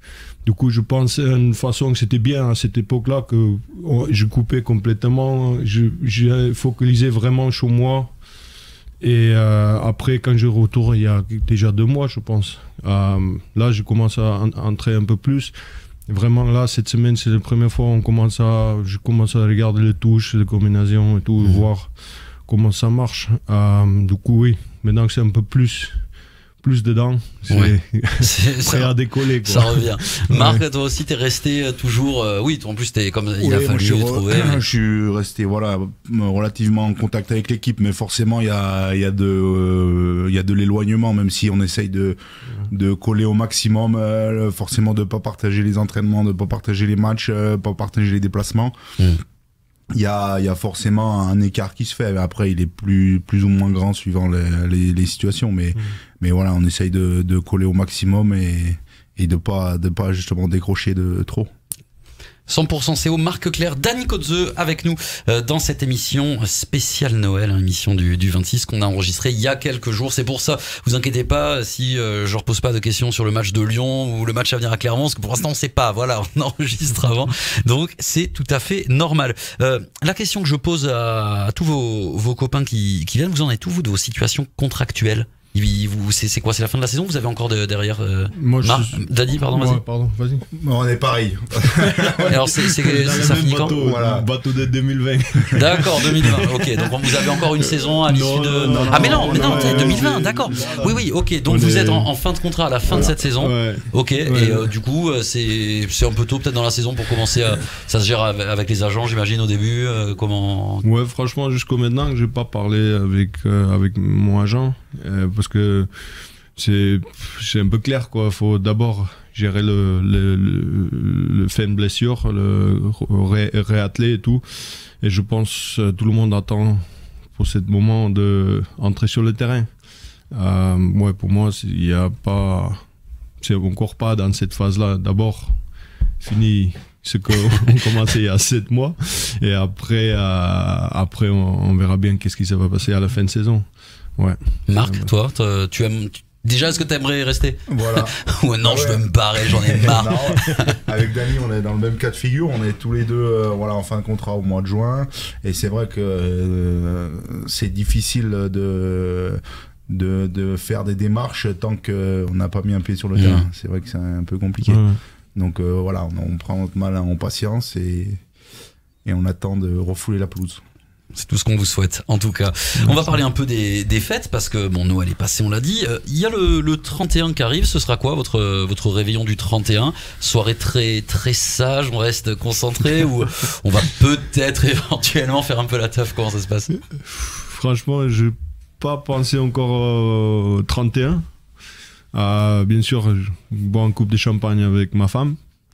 Du coup, je pensais d'une façon que c'était bien à cette époque-là que je coupais complètement. Je, j'ai focalisé vraiment sur moi. Et euh, après, quand je retourne, il y a déjà deux mois, je pense. euh, là, je commence à en- entrer un peu plus. Vraiment, là, cette semaine, c'est la première fois on commence à, je commence à regarder les touches, les combinaisons et tout, voir comment ça marche. Euh, du coup, oui, maintenant que c'est un peu plus, plus dedans, c'est prêt ça, à décoller. Quoi. ça revient. Marc, toi aussi, t'es resté euh, toujours. euh, oui, toi, en plus, t'es comme il a Ouais, fallu je, re- trouver. mais- je suis resté voilà relativement en contact avec l'équipe, mais forcément il y a, il y a de euh, il y a de l'éloignement, même si on essaye de de coller au maximum, euh, forcément de pas partager les entraînements, de pas partager les matchs, euh, pas partager les déplacements. Mm. Il y a, il y a forcément un écart qui se fait. Après, il est plus, plus ou moins grand suivant les, les, les situations. Mais, mais voilà, on essaye de, coller au maximum et, de pas, de pas justement décrocher de trop. 100% CO, Marc Claire, Danny Kotzeux avec nous euh, dans cette émission spéciale Noël, hein, émission du, du 26 qu'on a enregistrée il y a quelques jours. C'est pour ça, vous inquiétez pas si euh, je repose pas de questions sur le match de Lyon ou le match à venir à Clermont, parce que pour l'instant on sait pas. Voilà, on enregistre avant, donc c'est tout à fait normal. Euh, la question que je pose à, tous vos, copains qui, qui viennent, vous en êtes où vous de vos situations contractuelles? C'est, quoi C'est la fin de la saison? Vous avez encore de- derrière euh, Moi, je Mar- suis- Danny, pardon, vas-y. Ouais, pardon, vas-y. On est pareil. Alors c'est, ça finit quand? bateau, Voilà. bateau de 2020. D'accord, 2020. Ok, donc vous avez encore une saison à l'issue de. non, non, ah mais non, non, mais non, non, t'es ouais, 2020, c'est- d'accord. Oui, oui, ok. Donc On vous est- êtes en, en fin de contrat à la fin de cette saison. Ouais. Ok. Et euh, du coup, euh, c'est c'est un peu tôt peut-être dans la saison pour commencer à. Ça se gère avec, les agents, j'imagine au début. euh, comment? Ouais, franchement, jusqu'au maintenant, j'ai pas parlé avec, euh, avec mon agent euh, parce que c'est c'est un peu clair, quoi. faut d'abord gérer le, le, le, fait de blessure, le ré, réatteler et tout. Et je pense euh, tout le monde attend pour ce moment de entrer sur le terrain. Euh, pour moi, il y a pas. C'est encore pas dans cette phase-là. D'abord, fini ce qu'on commençait il y a 7 mois. Et après, euh, après on, on verra bien qu'est-ce qui ça va passer à la fin de saison. Ouais. Marc, toi, tu aimes. Déjà, est-ce que t'aimerais rester? Voilà. Ouais, non, Ah je veux me barrer, j'en ai marre. Non, avec Dany, on est dans le même cas de figure. On est tous les deux euh, voilà, en fin de contrat au mois de juin. Et c'est vrai que euh, c'est difficile de, de, de faire des démarches tant qu'on n'a pas mis un pied sur le Mhm. terrain. C'est vrai que c'est un peu compliqué. Donc euh, voilà, on, on prend notre mal en patience et, et on attend de refouler la pelouse. C'est tout ce qu'on vous souhaite, en tout cas. On va parler un peu des, des fêtes, parce que, bon, Noël est passé, on l'a dit. Euh, Il y a le, le 31 qui arrive, ce sera quoi, votre, votre réveillon du 31 Soirée très, très sage, on reste concentré, ou on va peut-être éventuellement faire un peu la teuf, comment ça se passe? Franchement, je n'ai pas pensé encore au 31. Euh, bien sûr, je bois un coupe de champagne avec ma femme.